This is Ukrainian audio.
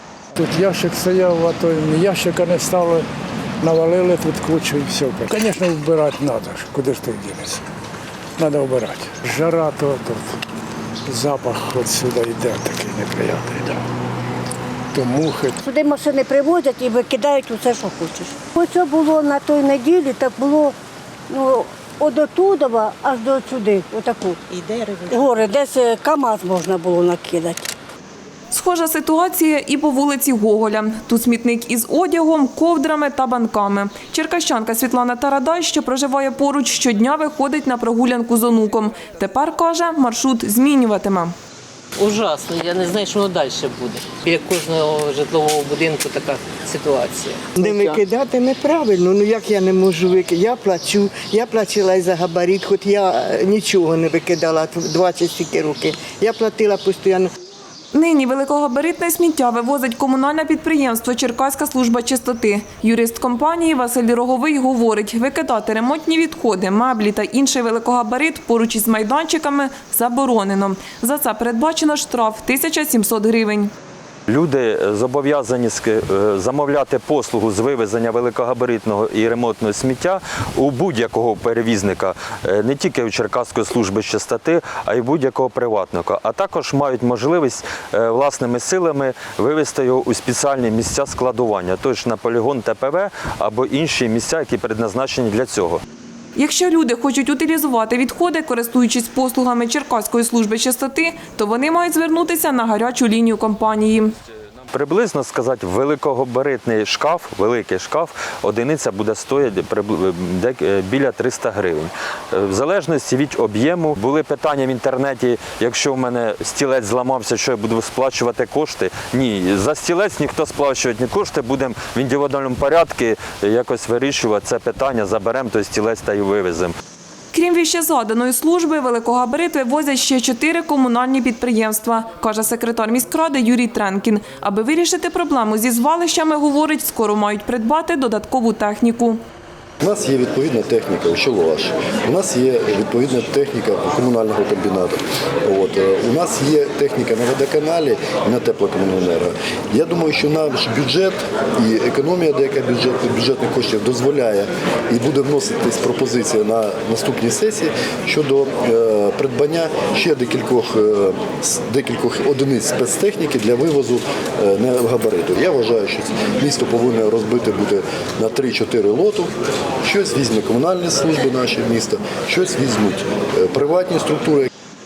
Тут ящик стояв, а то ящика не стало, навалили тут кучу і все. Звісно, вбирати треба, куди ж ти дінешся. Треба вбирати. Жара то тут, запах от сюди йде такий неприятний. Да. То мухи. Сюди машини привозять і викидають усе, що хочеш. Оце було на той неділі, так було ну, от отудова аж до сюди, отаку. І дерево. Гори, десь е, КАМАЗ можна було накидати. Схожа ситуація і по вулиці Гоголя. Тут смітник із одягом, ковдрами та банками. Черкащанка Світлана Тарадай, що проживає поруч, щодня виходить на прогулянку з онуком. Тепер, каже, маршрут змінюватиме. Ужасно, я не знаю, що воно далі буде. Біля кожного житлового будинку така ситуація. Не викидати неправильно. Ну як я не можу викидати? Я плачу, я платила і за габарит, хоч я е, нічого не викидала 20 стільки років. Я платила постійно. Нині великогабаритне сміття вивозить комунальне підприємство Черкаська служба чистоти. Юрист компанії Василь Роговий говорить, викидати ремонтні відходи, меблі та інший великогабарит поруч із майданчиками заборонено. За це передбачено штраф 1700 гривень. Люди зобов'язані е, замовляти послугу з вивезення великогабаритного і ремонтного сміття у будь-якого перевізника, е, не тільки у Черкаської служби чистоти, а й будь-якого приватника. А також мають можливість е, власними силами вивезти його у спеціальні місця складування, тож на полігон ТПВ або інші місця, які предназначені для цього. Якщо люди хочуть утилізувати відходи, користуючись послугами Черкаської служби чистоти, то вони мають звернутися на гарячу лінію компанії. Приблизно сказати, великогабаритний шкаф, великий шкаф, одиниця буде дек- е, біля 300 гривень. Е, В залежності від об'єму були питання в інтернеті, якщо в мене стілець зламався, що я буду сплачувати кошти. Ні, за стілець ніхто сплачувати не кошти, будемо в індивідуальному порядку якось вирішувати це питання, заберемо той стілець та й вивеземо. Крім віщезаданої служби, великогабарити возять ще чотири комунальні підприємства, каже секретар міськради Юрій Тренкін. Аби вирішити проблему зі звалищами, говорить, скоро мають придбати додаткову техніку. У нас є відповідна техніка у Щоловаш, у нас є відповідна техніка комунального комбінату. От, е, у нас є техніка на водоканалі і на теплокомуненерго. Я думаю, що наш бюджет і економія деяка бюджет, бюджетних коштів дозволяє і буде вноситись пропозиція на наступній сесії щодо е, придбання ще декількох, е, декількох одиниць спецтехніки для вивозу е, негабариту. Я вважаю, що місто повинно розбити бути на 3-4 лоту. Щось візьме комунальні служби наші міста, щось візьмуть е, приватні структури,